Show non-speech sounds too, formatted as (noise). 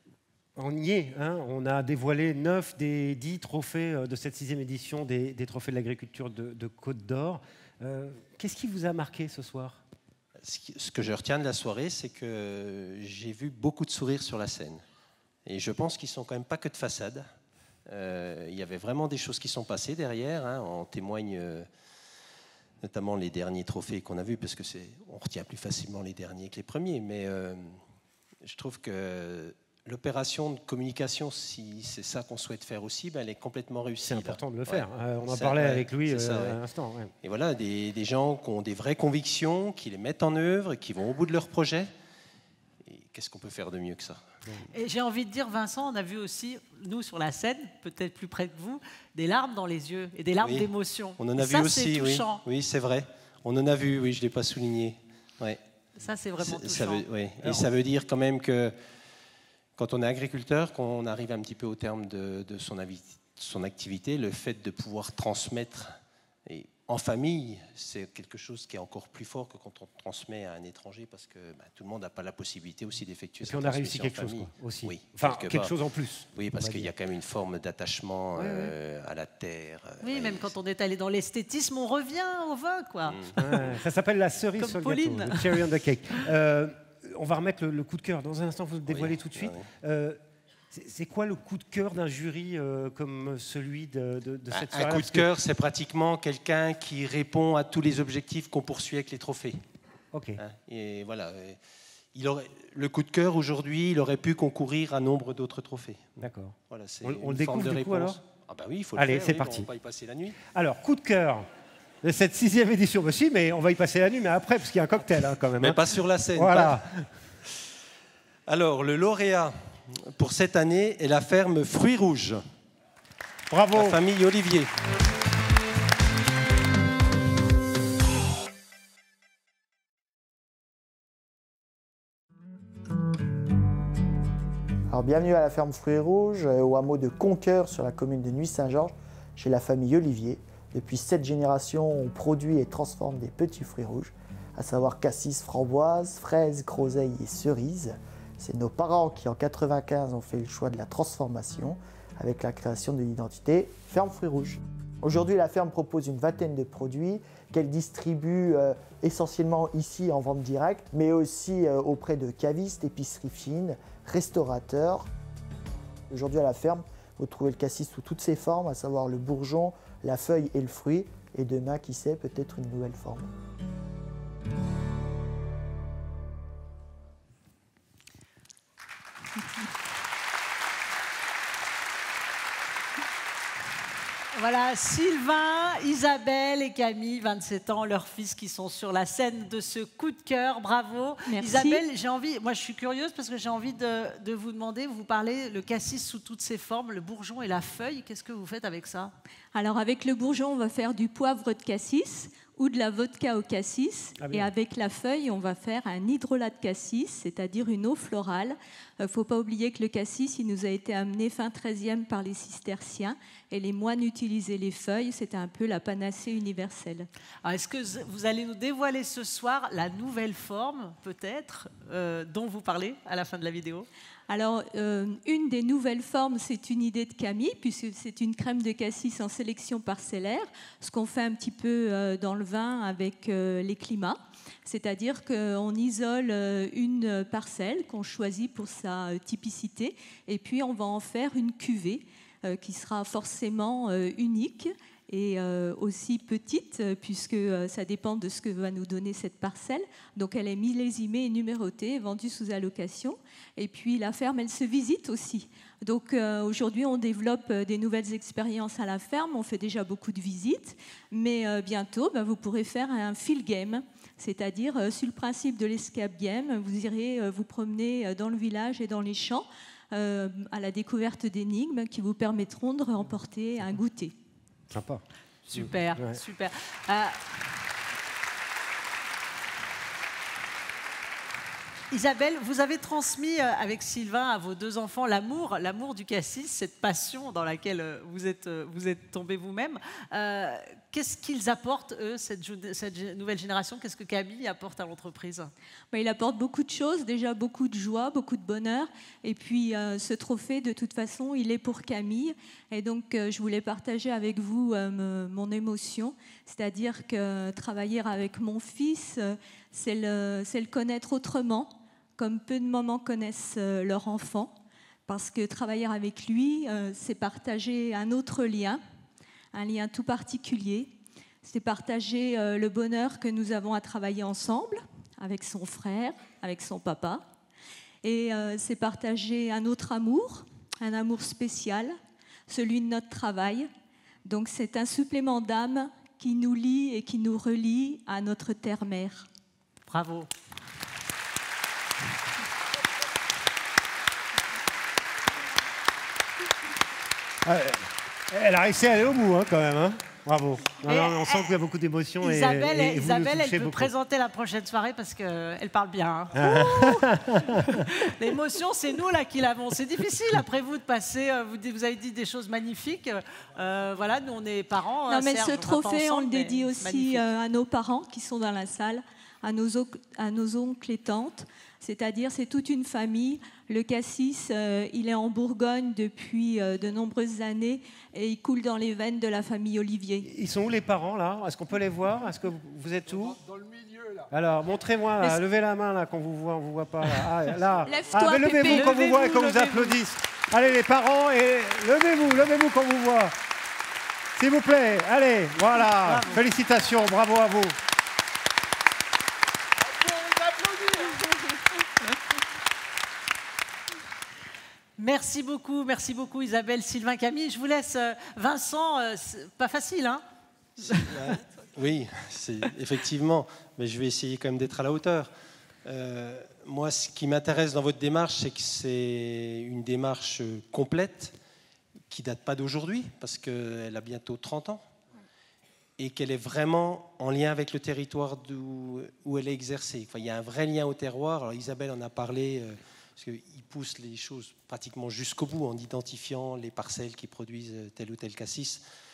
on y est, hein. on a dévoilé neuf des dix trophées de cette sixième édition des, trophées de l'agriculture de, Côte d'Or. Qu'est-ce qui vous a marqué ce soir? Ce que je retiens de la soirée, c'est que j'ai vu beaucoup de sourires sur la scène. Et je pense qu'ils sont quand même pas que de façade. Euh, il y avait vraiment des choses qui sont passées derrière. Hein. En témoignent euh, notamment les derniers trophées qu'on a vus, parce que c'est, on retient plus facilement les derniers que les premiers. Mais euh, je trouve que l'opération de communication, si c'est ça qu'on souhaite faire aussi, ben, elle est complètement réussie. C'est important de le faire. on en parlait avec lui à l'instant. Et voilà, des, des, gens qui ont des vraies convictions, qui les mettent en œuvre, qui vont au bout de leur projet. Et qu'est-ce qu'on peut faire de mieux que ça? Et j'ai envie de dire, Vincent, on a vu aussi, nous sur la scène, peut-être plus près que vous, des larmes dans les yeux et des larmes d'émotion. On en a vu aussi, oui. Oui, c'est vrai. On en a vu, oui, je ne l'ai pas souligné. Ouais. Ça, c'est vraiment touchant. Ça veut. Et ça veut dire quand même que quand on est agriculteur, quand on arrive un petit peu au terme de, de son, son activité, le fait de pouvoir transmettre et en famille, c'est quelque chose qui est encore plus fort que quand on transmet à un étranger parce que bah, tout le monde n'a pas la possibilité aussi d'effectuer. Et puis on a réussi quelque chose aussi. Oui, enfin, quelque chose en plus. Oui, parce qu'il y a quand même une forme d'attachement euh, à la terre. Euh, oui, même quand on est allé dans l'esthétisme, on revient au vin, quoi. Mm. ça s'appelle la cerise sur le Pauline. gâteau, cherry on the cake. Euh, on va remettre le, coup de cœur. Dans un instant, vous le dévoilez tout de suite. C'est quoi le coup de cœur d'un jury euh, comme celui de, cette soirée Un coup de cœur, c'est pratiquement quelqu'un qui répond à tous les objectifs qu'on poursuit avec les trophées. Ok. Hein, et voilà. Il aurait, le coup de cœur aujourd'hui, il aurait pu concourir à nombre d'autres trophées. D'accord. Voilà, on, le découvre de du coup alors Ah bah oui, il faut Allez, le c'est parti. On va y passer la nuit. Alors, coup de cœur de cette sixième édition. aussi, mais on va y passer la nuit, mais après, parce qu'il y a un cocktail hein, quand même. Mais hein. pas sur la scène. Voilà. Alors, le lauréat pour cette année est la ferme Fruits Rouges. Bravo. La famille Olivier. Alors, bienvenue à la ferme Fruits Rouges, euh, au hameau de Conqueur sur la commune de Nuit-Saint-Georges, chez la famille Olivier. Depuis sept générations, on produit et transforme des petits fruits rouges, à savoir cassis, framboises, fraises, groseilles et cerises. C'est nos parents qui, en 95, ont fait le choix de la transformation avec la création de l'identité Ferme Fruits Rouges. Aujourd'hui, la ferme propose une vingtaine de produits qu'elle distribue euh, essentiellement ici en vente directe, mais aussi euh, auprès de cavistes, épiceries fines, restaurateurs. Aujourd'hui, à la ferme, vous trouvez le cassis sous toutes ses formes, à savoir le bourgeon, la feuille et le fruit. Et demain, qui sait, peut-être une nouvelle forme. Voilà, Sylvain, Isabelle et Camille, 27 ans, leurs fils qui sont sur la scène de ce coup de cœur. Bravo. Isabelle, j'ai envie, moi je suis curieuse parce que j'ai envie de, vous demander, vous parlez le cassis sous toutes ses formes, le bourgeon et la feuille. Qu'est-ce que vous faites avec ça? Alors avec le bourgeon, on va faire du poivre de cassis ou de la vodka au cassis. Ah et avec la feuille, on va faire un hydrolat de cassis, c'est-à-dire une eau florale. Il euh, ne faut pas oublier que le cassis, il nous a été amené fin 13e par les cisterciens. Et les moines utilisaient les feuilles, c'était un peu la panacée universelle. Est-ce que vous allez nous dévoiler ce soir la nouvelle forme, peut-être, euh, dont vous parlez à la fin de la vidéo? Alors, euh, une des nouvelles formes, c'est une idée de Camille, puisque c'est une crème de cassis en sélection parcellaire, ce qu'on fait un petit peu euh, dans le vin avec euh, les climats. C'est-à-dire qu'on isole une parcelle qu'on choisit pour sa typicité, et puis on va en faire une cuvée qui sera forcément unique et aussi petite, puisque ça dépend de ce que va nous donner cette parcelle. Donc elle est millésimée numérotée, vendue sous allocation. Et puis la ferme, elle se visite aussi. Donc euh, aujourd'hui, on développe euh, des nouvelles expériences à la ferme. On fait déjà beaucoup de visites, mais euh, bientôt, bah, vous pourrez faire un field game, c'est-à-dire sur le principe de l'escape game, vous irez vous promener dans le village et dans les champs à la découverte d'énigmes qui vous permettront de remporter un goûter. Sympa. Super, super. Isabelle, vous avez transmis euh, avec Sylvain à vos deux enfants l'amour, l'amour du cassis, cette passion dans laquelle euh, vous êtes, euh, vous êtes tombée vous-même. qu'est-ce qu'ils apportent, eux, cette, nouvelle génération? Qu'est-ce que Camille apporte à l'entreprise? Bah, Il apporte beaucoup de choses, déjà beaucoup de joie, beaucoup de bonheur. Et puis ce trophée, de toute façon, il est pour Camille. Et donc je voulais partager avec vous mon émotion, c'est-à-dire que travailler avec mon fils, c'est le connaître autrement, comme peu de mamans connaissent leur enfant parce que travailler avec lui, c'est partager un autre lien, un lien tout particulier. C'est partager euh, le bonheur que nous avons à travailler ensemble avec son frère, avec son papa. Et euh, c'est partager un autre amour, un amour spécial, celui de notre travail. Donc c'est un supplément d'âme qui nous lie et qui nous relie à notre terre-mère. Bravo. Elle a réussi à aller au bout, hein, quand même. Hein. Bravo. on sent qu'il y a beaucoup d'émotions. Isabelle, et, Isabelle elle peut présenter la prochaine soirée parce qu'elle parle bien. Hein. (laughs) L'émotion, c'est nous là qui l'avons. C'est difficile après vous de passer. Euh, vous, vous avez dit des choses magnifiques. Euh, voilà, nous on est parents. Non, euh, mais ce trophée, on le dédie aussi à nos parents qui sont dans la salle, à nos, à nos oncles et tantes. C'est-à-dire, c'est toute une famille. Le cassis, euh, il est en Bourgogne depuis euh, de nombreuses années et il coule dans les veines de la famille Olivier. Ils sont où les parents là? Est-ce qu'on peut les voir? Est-ce que vous êtes où? Dans le milieu là. Alors, montrez-moi, levez la main là qu'on vous voit, on vous voit pas. Là, ah, là. (laughs) ah, levez-vous quand vous voit et qu'on vous applaudisse. Allez les parents et levez-vous, levez-vous quand vous voit. S'il vous plaît, allez, voilà. Félicitations, bravo à vous. Merci beaucoup, merci beaucoup Isabelle, Sylvain, Camille. Je vous laisse, euh, Vincent, euh, pas facile, hein Oui, effectivement, mais je vais essayer quand même d'être à la hauteur. Euh, moi, ce qui m'intéresse dans votre démarche, c'est que c'est une démarche complète qui date pas d'aujourd'hui, parce qu'elle a bientôt 30 ans, et qu'elle est vraiment en lien avec le territoire où, elle est exercée. Il y a un vrai lien au terroir. Isabelle en a parlé parce qu'il pousse les choses pratiquement jusqu'au bout en identifiant les parcelles qui produisent tel ou tel cassis.